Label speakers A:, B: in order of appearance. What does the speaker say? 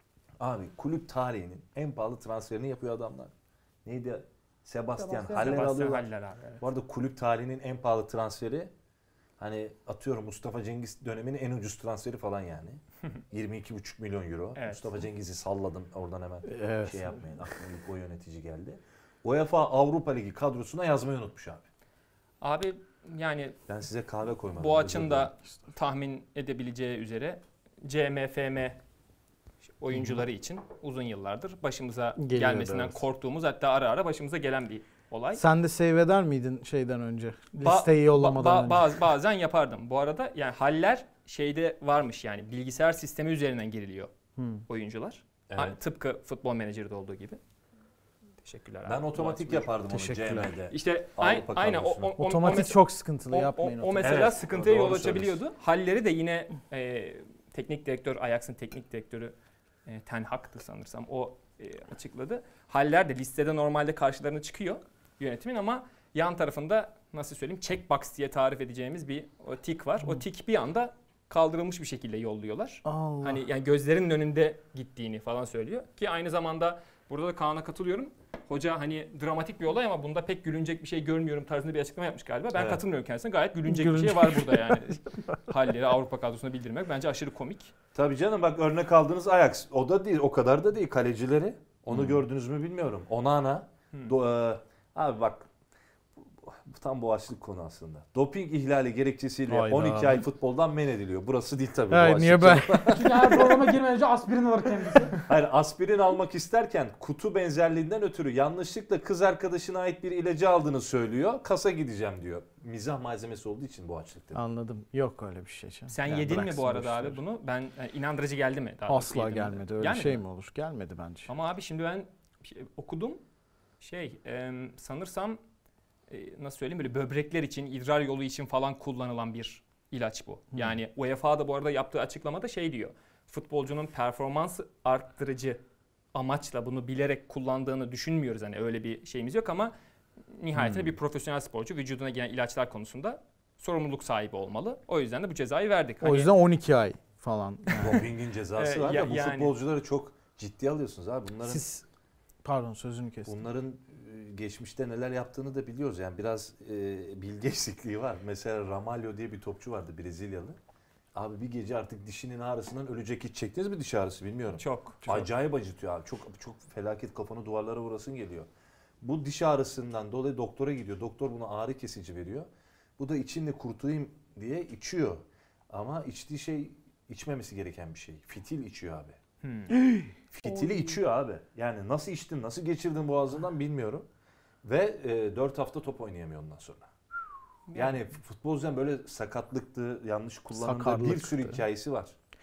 A: Abi kulüp tarihinin en pahalı transferini yapıyor adamlar. Neydi? Sebastian
B: Sebastian
A: Haller
C: Sebastian
A: alıyorlar.
C: Haller abi. evet.
A: Bu arada kulüp tarihinin en pahalı transferi hani atıyorum Mustafa Cengiz döneminin en ucuz transferi falan yani. 22,5 milyon euro.
C: Evet.
A: Mustafa Cengiz'i salladım oradan hemen
D: Evet.
A: şey yapmayın. Aklıma ilk o yönetici geldi. UEFA Avrupa Ligi kadrosuna yazmayı unutmuş abi.
C: Abi yani
A: Ben size kahve koymadım.
C: bu
A: özür
C: açın da tahmin edebileceği üzere CMFM oyuncuları için uzun yıllardır başımıza
D: Geliyor,
C: gelmesinden
D: evet.
C: korktuğumuz hatta ara ara başımıza gelen bir olay.
D: Sen de save eder miydin şeyden önce?
C: Ba-
D: Listeyi
C: ba-
D: yollamadan önce.
C: baz- bazen yapardım. Bu arada yani haller şeyde varmış yani bilgisayar sistemi üzerinden giriliyor
D: Hmm.
C: oyuncular.
A: Evet.
C: Ha- tıpkı futbol menajerde olduğu gibi. Teşekkürler.
A: Ben
C: abi.
A: otomatik
C: Bu açıdan-
A: yapardım onu
D: Teşekkürler.
A: CM'de.
C: İşte
A: Avrupa
C: ay- aynen o,
A: kadrosuna.
C: o, o, o,
D: Otomatik
C: mes-
D: çok sıkıntılı
C: o- o-
D: yapmayın.
C: o
D: otomatik.
C: mesela
A: Evet,
C: sıkıntıya
A: doğru
C: yol
A: söylüyorsun.
C: açabiliyordu. Halleri de yine e, teknik direktör Ajax'ın teknik direktörü e, Ten Hag'tı sanırsam o e, açıkladı. Haller de listede normalde karşılarına çıkıyor yönetimin ama yan tarafında nasıl söyleyeyim checkbox diye tarif edeceğimiz bir o tik var. O tik bir anda kaldırılmış bir şekilde yolluyorlar.
D: Allah.
C: Hani yani gözlerinin önünde gittiğini falan söylüyor. Ki aynı zamanda burada da Kaan'a katılıyorum. Hoca hani dramatik bir olay ama bunda pek gülünecek bir şey görmüyorum tarzında bir açıklama yapmış galiba. Ben
A: Evet.
C: katılmıyorum kendisine. Gayet gülünecek, bir
D: Gülünecek.
C: şey var burada yani. Halleri Avrupa kadrosuna bildirmek bence aşırı komik.
A: Tabii canım bak örnek aldığınız Ajax. O da değil o kadar da değil kalecileri. Onu
D: Hmm.
A: gördünüz mü bilmiyorum. Onana.
C: Hmm.
A: Do- e, abi bak bu tam boğaçlık konu aslında. Doping ihlali gerekçesiyle
D: Hayda.
A: 12 ay futboldan men ediliyor. Burası değil tabii
D: Hayır,
A: boğaçlık.
D: niye ben?
B: Çünkü her programa girmeden önce aspirin alır kendisi.
A: Hayır aspirin almak isterken kutu benzerliğinden ötürü yanlışlıkla kız arkadaşına ait bir ilacı aldığını söylüyor. Kasa gideceğim diyor. Mizah malzemesi olduğu için boğaçlık dedi.
D: Anladım. Yok öyle bir şey. canım.
C: Sen
D: Yani
C: yedin mi
D: bıraksın
C: bu arada
D: boşver.
C: abi bunu? Ben yani inandırıcı geldi mi? Daha doğrusu
D: Asla
C: yedin mi?
D: gelmedi. Öyle
C: Gelmedi
D: şey
C: mi?
D: mi olur? Gelmedi bence.
C: Ama abi şimdi ben şey- okudum. Şey em, sanırsam e, nasıl söyleyeyim böyle böbrekler için idrar yolu için falan kullanılan bir ilaç bu. Yani UEFA da bu arada yaptığı açıklamada şey diyor. Futbolcunun performans arttırıcı amaçla bunu bilerek kullandığını düşünmüyoruz. Hani öyle bir şeyimiz yok ama nihayetinde bir profesyonel sporcu vücuduna gelen ilaçlar konusunda sorumluluk sahibi olmalı. O yüzden de bu cezayı verdik. Hani
D: O yüzden 12 ay falan.
A: Dopingin cezası
C: Ee,
D: E,
A: var
C: ya-
A: da bu
C: yani-
A: futbolcuları çok ciddi alıyorsunuz abi. Bunların
D: Siz pardon sözünü kestim.
A: Bunların e, geçmişte neler yaptığını da biliyoruz. Yani biraz e, bilgi eksikliği var. Mesela Ramalho diye bir topçu vardı Brezilyalı. Abi bir gece artık dişinin ağrısından ölecek hiç çektiniz mi diş ağrısı bilmiyorum.
C: çok.
A: Acayip acıtıyor abi. Çok çok felaket kafanı duvarlara vurasın geliyor. Bu diş ağrısından dolayı doktora gidiyor. Doktor buna ağrı kesici veriyor. Bu da içimle kurtulayım diye içiyor. Ama içtiği şey içmemesi gereken bir şey. Fitil içiyor abi.
C: Hmm.
A: Fitili
B: Oy.
A: içiyor abi. Yani nasıl içtin, nasıl geçirdin boğazından bilmiyorum. Ve 4 hafta top oynayamıyor ondan sonra. Yani futbolcudan böyle sakatlıktı, yanlış kullanımda bir sürü
D: Sakarlıktı.
A: hikayesi var.